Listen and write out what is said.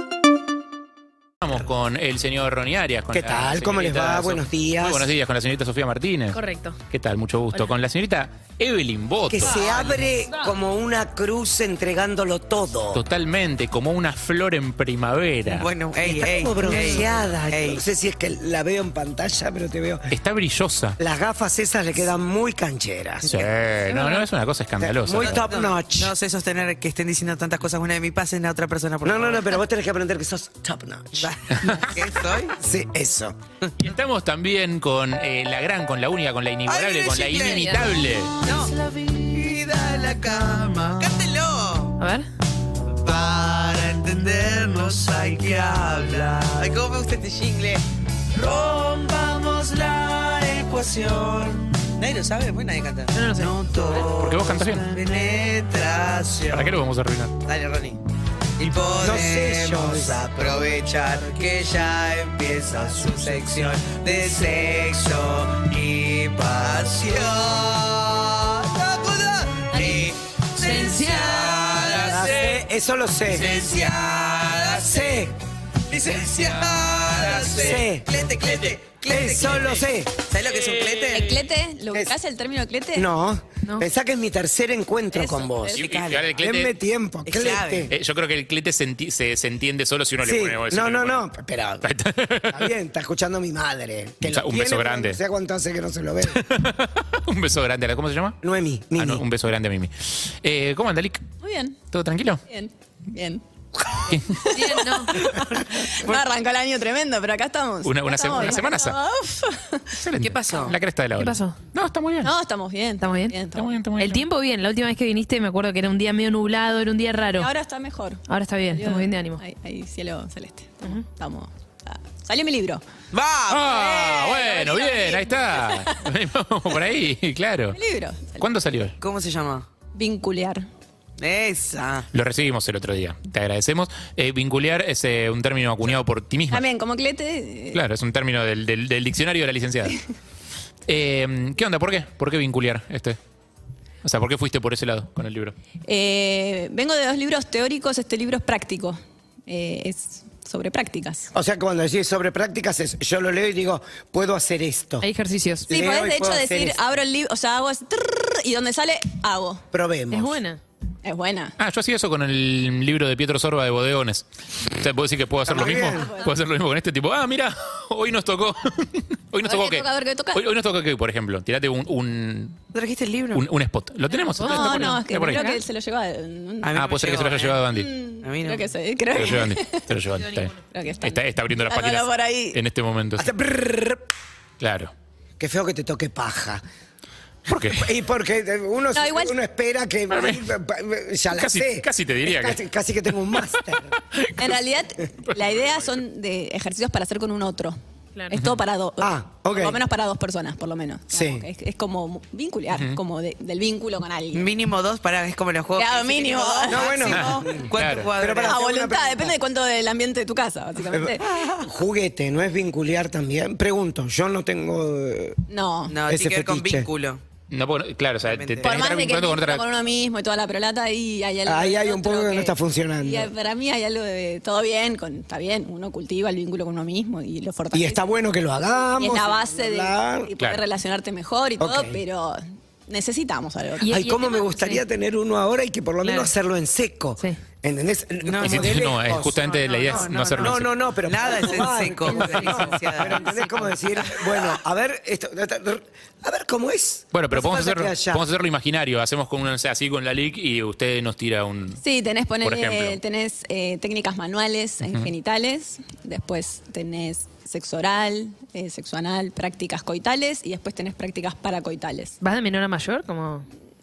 Estamos con el señor Ronnie Arias. Con ¿Qué la tal? ¿Cómo les señorita va? Sof- Buenos días. Muy buenos días con la señorita Sofía Martínez. Correcto. ¿Qué tal? Mucho gusto. Hola. Con la señorita Evelyn Boto. Que se abre como una cruz entregándolo todo. Totalmente, como una flor en primavera. Bueno, Y ey, está ey, como bronceada. ey, ey. No sé si es que la veo en pantalla, pero te veo. Está brillosa. Las gafas esas le quedan muy cancheras. Sí, no, no, es una cosa escandalosa. Muy top notch. No sé sostener que estén diciendo tantas cosas una de mí, pasen a otra persona. Por No, no, favor. no, pero vos tenés que aprender que sos top notch. ¿Qué soy? Sí, eso. Y estamos también con eh, la gran, con la única, con la Ay, inigualable, mira, con la Gilberto. inimitable. No. Vida a la cama. Cántelo. A ver. Para entendernos hay que hablar. Ay, cómo me gusta este jingle. Rompamos la ecuación. Nadie lo sabe, pues nadie canta. No, no lo sé. Porque vos cantás bien. Penetración. ¿Para qué lo vamos a arruinar? Dale, Ronnie. Y No sé yo. podemos aprovechar que ya empieza su sección de sexo y pasión. ¡Tacuda! Licenciada C. Eso lo sé. Licenciada C. Sé. Licenciada C. C. Clete, clete, clete. Eso lo sé. ¿Sabes lo que es un ¿El clete? clete? ¿Lo Es- ubicás el término clete? No. No. Pensá que es mi tercer encuentro Eso, con vos. eso. Y- y ahora el clete- Denme tiempo. Es clave. clete. eh, yo creo que el clete se, enti- se- se entiende solo si uno Sí, le pone vos, no, si le no, pone- no, pero está bien, está escuchando mi madre. que Un lo sa- un tiene, beso pero grande. No sé cuánto hace que no se lo ve. un beso grande. a la- ¿Cómo se llama? Noemi, Ah, no, Mimi. un beso grande a Mimi. Eh, ¿Cómo anda, Lic? Muy bien, ¿Todo tranquilo? bien, bien. Bien, no. No arrancó el año tremendo, pero acá estamos. Una- una Acá estamos, se- una acá semana estamos. Excelente. ¿Qué pasó? La cresta de la hora. ¿Qué pasó? No, está muy bien. No, estamos bien. ¿Estamos bien? Está muy bien, está muy bien. El tiempo bien. La última vez que viniste me acuerdo que era un día medio nublado, era un día Y raro. ahora está mejor. Ahora está bien, estamos bien de ánimo. Hay, hay cielo celeste. Estamos. estamos- ah, salió mi libro. ¡Va! eh. Ah, bueno, bien, ahí está. Vamos por ahí, claro. Mi libro. Salió. ¿Cuándo salió? ¿Cómo se llama? Vinculear. Esa. Lo recibimos el otro día. Te agradecemos. Eh, vincular es eh, un término acuñado por ti misma. También, como clete. eh, Claro, es un término del, del- del diccionario de la licenciada. Eh, ¿Qué onda? ¿Por qué? ¿Por qué vincular este? O sea, ¿por qué fuiste por ese lado con el libro? eh, vengo de dos libros teóricos, este libro es práctico. Eh, es sobre prácticas. O sea, que cuando decís sobre prácticas, es, yo lo leo y digo, puedo hacer esto. Hay ejercicios. Sí, Leo podés y de hecho puedo hacer decir, esto. abro el libro, o sea, hago es- y donde sale, hago. Probemos. Es buena. Es buena. Ah, yo hacía eso con el libro de Pietro Sorba de Bodegones. O sea, ¿puedo decir que puedo hacer lo Está mismo? muy ¿Puedo hacer lo mismo con este tipo? Ah, mira, hoy nos tocó. hoy nos A tocó ver qué qué. toca, a ver qué toca. Hoy, hoy nos tocó qué, por ejemplo. Tirate un, un, ¿Trajiste el libro? un- un spot. ¿Lo tenemos? Está- está No, por ahí, no, es que está por ahí. creo que se lo lleva. eh, A mí Ah, no puede ser que llegó, se lo haya ¿eh? llevado Andy. A mí no. Creo que sí, Te lo creo lleva Andy. que. Te lo lleva Andy. Está, bien. Creo que están. Está- está abriendo las Está páginas por ahí. en este momento. Hace brrrr. Claro. Qué feo que te toque paja. ¿Por qué? Y porque eh, uno, No, igual- uno espera que. Ya la Casi- sé. casi te diría que- Casi, casi que tengo un máster. En realidad, la idea son de ejercicios para hacer con un otro. Claro. Es todo para dos. Ah, ok. Por lo menos para dos personas, por lo menos. Sí. Digamos que Es, es como vincular, como de- del vínculo con alguien. Mínimo dos para es como los juegos. Claro, que dicen mínimo que dos. No, bueno. máximo, Claro. ¿Cuánto Pero cuadro? para- A hacer una voluntad, pregunta. Ah. depende de cuánto del ambiente de tu casa, básicamente. Juguete, ¿no es vincular también? Pregunto, yo no tengo. eh, No. No, Ese tiene que ver con fetiche. vínculo. No, puedo- claro, o sea, te, tenés que Por más estar de que vinculando con con, otra. con uno mismo y toda la prolata, ahí hay algo. Ahí del hay un otro poco que no está funcionando. y, eh, para mí hay algo de todo bien, con, está bien, uno cultiva el vínculo con uno mismo y lo fortalece. Y está bueno que lo hagamos. Y es la base de hablar. y poder Claro. relacionarte mejor y todo, Ok. pero necesitamos algo. Y- Ay, el cómo me tema- gustaría sí. tener uno ahora y que por lo menos Claro. hacerlo en seco. Sí. ¿Entendés? Como Y si- de no, es lejos. justamente la idea es no hacerlo. No, no, no, pero. Nada es en seco, Como- licenciada. Pero ¿entendés cómo decir? Bueno, a ver, esto, a ver cómo es. Bueno, pero No podemos hace falta hacerlo, que haya- podemos hacerlo imaginario. Hacemos con una, o sea, así con la leak y usted nos tira un. Sí, tenés, ponele- Por ejemplo. tenés eh, técnicas manuales en genitales, después tenés sexo oral, eh, sexo anal, prácticas coitales y después tenés prácticas paracoitales. ¿Vas de menor a mayor? Como